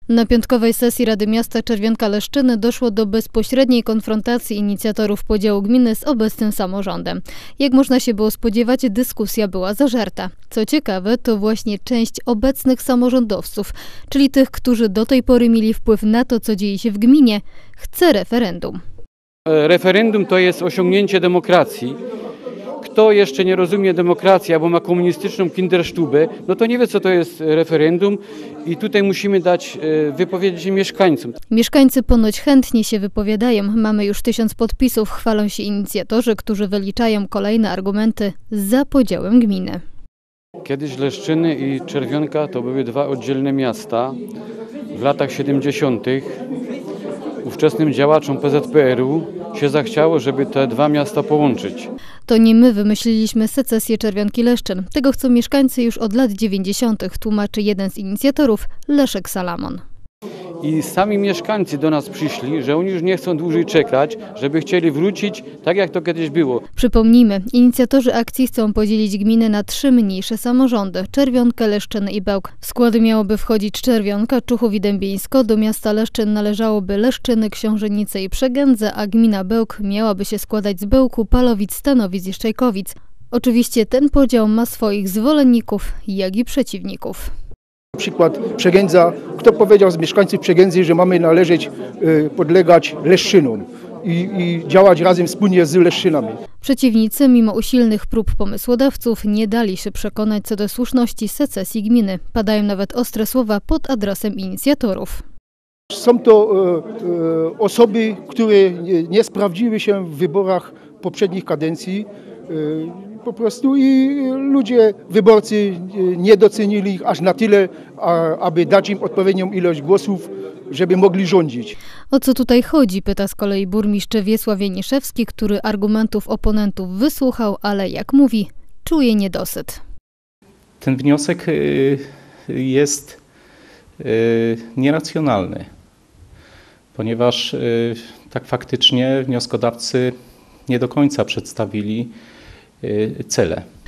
Na piątkowej sesji Rady Miasta Czerwionka-Leszczyny doszło do bezpośredniej konfrontacji inicjatorów podziału gminy z obecnym samorządem. Jak można się było spodziewać, dyskusja była zażarta. Co ciekawe, to właśnie część obecnych samorządowców, czyli tych, którzy do tej pory mieli wpływ na to, co dzieje się w gminie, chce referendum. Referendum to jest osiągnięcie demokracji. Kto jeszcze nie rozumie demokracji albo ma komunistyczną kinderstubę, no to nie wie, co to jest referendum i tutaj musimy dać e, wypowiedzieć się mieszkańcom. Mieszkańcy ponoć chętnie się wypowiadają. Mamy już tysiąc podpisów, chwalą się inicjatorzy, którzy wyliczają kolejne argumenty za podziałem gminy. Kiedyś Leszczyny i Czerwionka to były dwa oddzielne miasta. W latach 70. ówczesnym działaczom PZPR-u się zachciało, żeby te dwa miasta połączyć. To nie my wymyśliliśmy secesję Czerwionki Leszczyn. Tego chcą mieszkańcy już od lat 90., tłumaczy jeden z inicjatorów, Leszek Salamon. I sami mieszkańcy do nas przyszli, że oni już nie chcą dłużej czekać, żeby chcieli wrócić tak, jak to kiedyś było. Przypomnijmy, inicjatorzy akcji chcą podzielić gminę na trzy mniejsze samorządy – Czerwionkę, Leszczyn i Bełk. W składy miałoby wchodzić Czerwionka, Czuchów i Dębieńsko, do miasta Leszczyn należałoby Leszczyny, Książenice i Przegędze, a gmina Bełk miałaby się składać z Bełku, Palowic, Stanowic i Szczejkowic. Oczywiście ten podział ma swoich zwolenników, jak i przeciwników. Przykład Przegędza. Kto powiedział z mieszkańców Przegędzy, że mamy należeć, y, podlegać Leszczynom i, i działać razem wspólnie z Leszczynami? Przeciwnicy, mimo usilnych prób pomysłodawców, nie dali się przekonać co do słuszności secesji gminy. Padają nawet ostre słowa pod adresem inicjatorów. Są to e, e, osoby, które nie, nie sprawdziły się w wyborach poprzednich kadencji. e, Po prostu i ludzie, wyborcy e, nie docenili ich aż na tyle, aby dać im odpowiednią ilość głosów, żeby mogli rządzić. O co tutaj chodzi, pyta z kolei burmistrz Wiesław Janiszewski, który argumentów oponentów wysłuchał, ale jak mówi, czuje niedosyt. ten wniosek y, jest y, nieracjonalny, ponieważ tak faktycznie wnioskodawcy nie do końca przedstawili cele.